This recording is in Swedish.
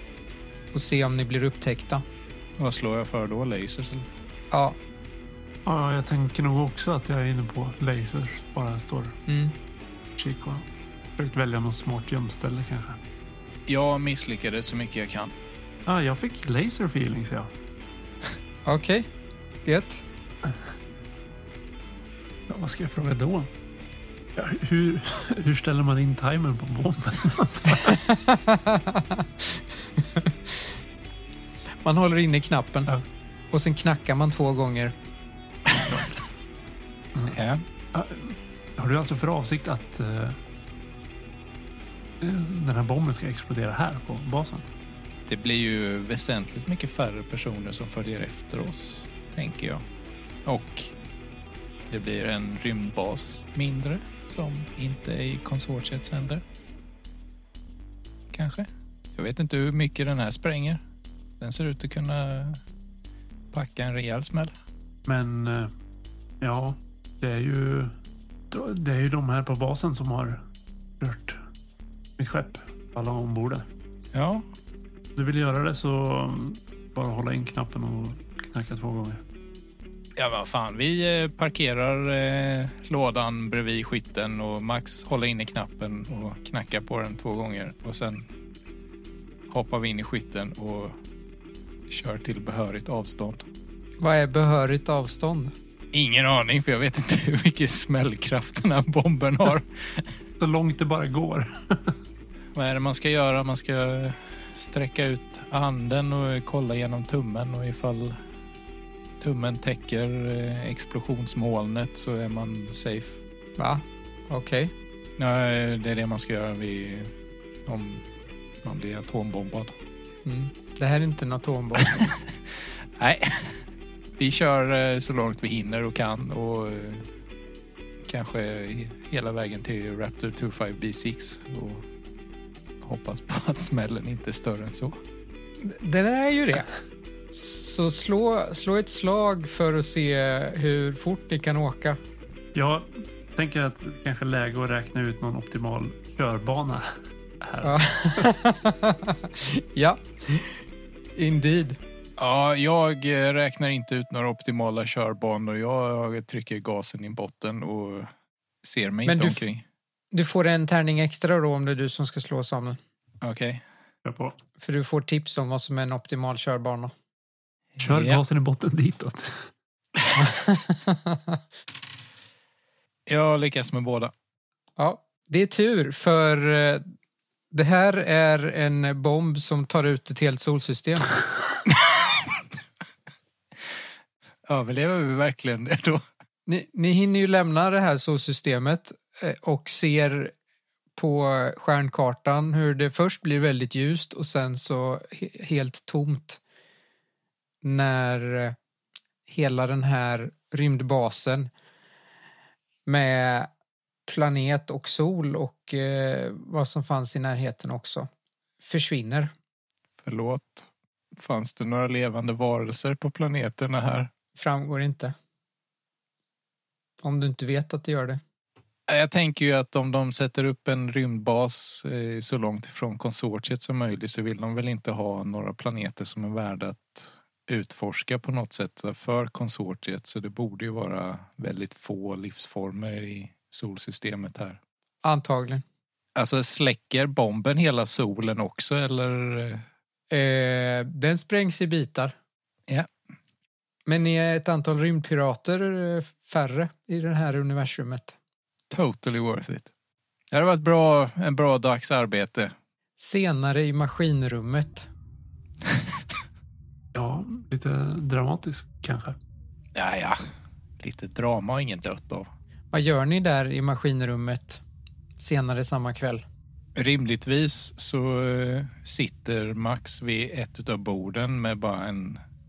att se om ni blir upptäckta. Vad slår jag för då? Lasers? eller? Ja, Ja, jag tänker nog också att jag är inne på laser. Bara står mm. och kikar. Försökt välja något smart gömställe kanske. Jag misslyckades så mycket jag kan. Ja, Ah, jag fick laser feelings ja. okej. Gött. ja. Vad ska jag fråga då? Ja, hur, hur ställer man in timern på bomben? Man håller inne knappen Ja. och sen knackar man två gånger. Ja. Ja, Har du alltså för avsikt att eh, eh, den här bomben ska explodera här på basen? Det blir ju väsentligt mycket färre personer som följer efter oss, tänker jag. Och det blir en rymdbas mindre som inte är i konsortiets händer. Kanske. Jag vet inte hur mycket den här spränger. Den ser ut att kunna packa en rejäl smäll. Men eh, ja, det är ju det är ju de här på basen som har rört mitt skepp. Alla ombord där. Ja, Om du vill göra det så mm, bara hålla in knappen och knacka två gånger. Ja, vad fan. Vi eh, parkerar eh, lådan bredvid skiten och Max håller inne knappen och knackar på den två gånger. Och sen hoppar vi in i skytten och kör till behörigt avstånd. Vad är behörigt avstånd? Ingen aning, för jag vet inte hur mycket smällkraft den här bomben har. Så långt det bara går. vad är det man ska göra? Man ska sträcka ut handen och kolla genom tummen och ifall tummen täcker eh, explosionsmolnet så är man safe. Va? Okej. Nej, det är det man ska göra vid, om man blir atombombad. Mm. Det här är inte en atombomb. Nej. Vi kör eh, så långt vi hinner och kan och eh, kanske he- hela vägen till Raptor 25B6 och hoppas på att smällen inte är större än så. Den är ju det. Så slå, slå ett slag för att se hur fort ni kan åka. Jag tänker att det kanske är läge att räkna ut någon optimal körbana. Här. Ja. ja. Indeed. Ja, jag eh, räknar inte ut några optimala körbanor. Jag trycker gasen i botten och ser mig Men inte du f- omkring. Du får en tärning extra då om det är du som ska slå Samuel. Okej. Kör, på. För du får tips om vad som är en optimal körbana. Kör Ja. gasen i botten ditåt. Jag lyckas med båda. Ja, det är tur för eh, det här är en bomb som tar ut ett helt solsystem. Överlever vi verkligen det då? Ni, ni hinner ju lämna det här solsystemet eh, och ser på stjärnkartan hur det först blir väldigt ljust och sen så he- helt tomt när eh, hela den här rymdbasen med planet och sol och eh, vad som fanns i närheten också försvinner. Förlåt. Fanns det några levande varelser på planeterna här? Framgår inte. Om du inte vet att det gör det. Jag tänker ju att om de sätter upp en rymdbas eh, så långt ifrån konsortiet som möjligt så vill de väl inte ha några planeter som är värda att utforska på något sätt för konsortiet. Så det borde ju vara väldigt få livsformer i solsystemet här. Antagligen. Alltså släcker bomben hela solen också eller? eh, Eh, den sprängs i bitar. Ja. Men ni är ett antal rymdpirater eh, färre i det här universumet. Totally worth it. Det hade varit bra, en bra dags arbete. Senare i maskinrummet. Ja, lite dramatiskt kanske. Ja, ja. Lite drama har ingen dött av. Vad gör ni där i maskinrummet senare samma kväll? Rimligtvis så eh, sitter Max vid ett av borden med bara en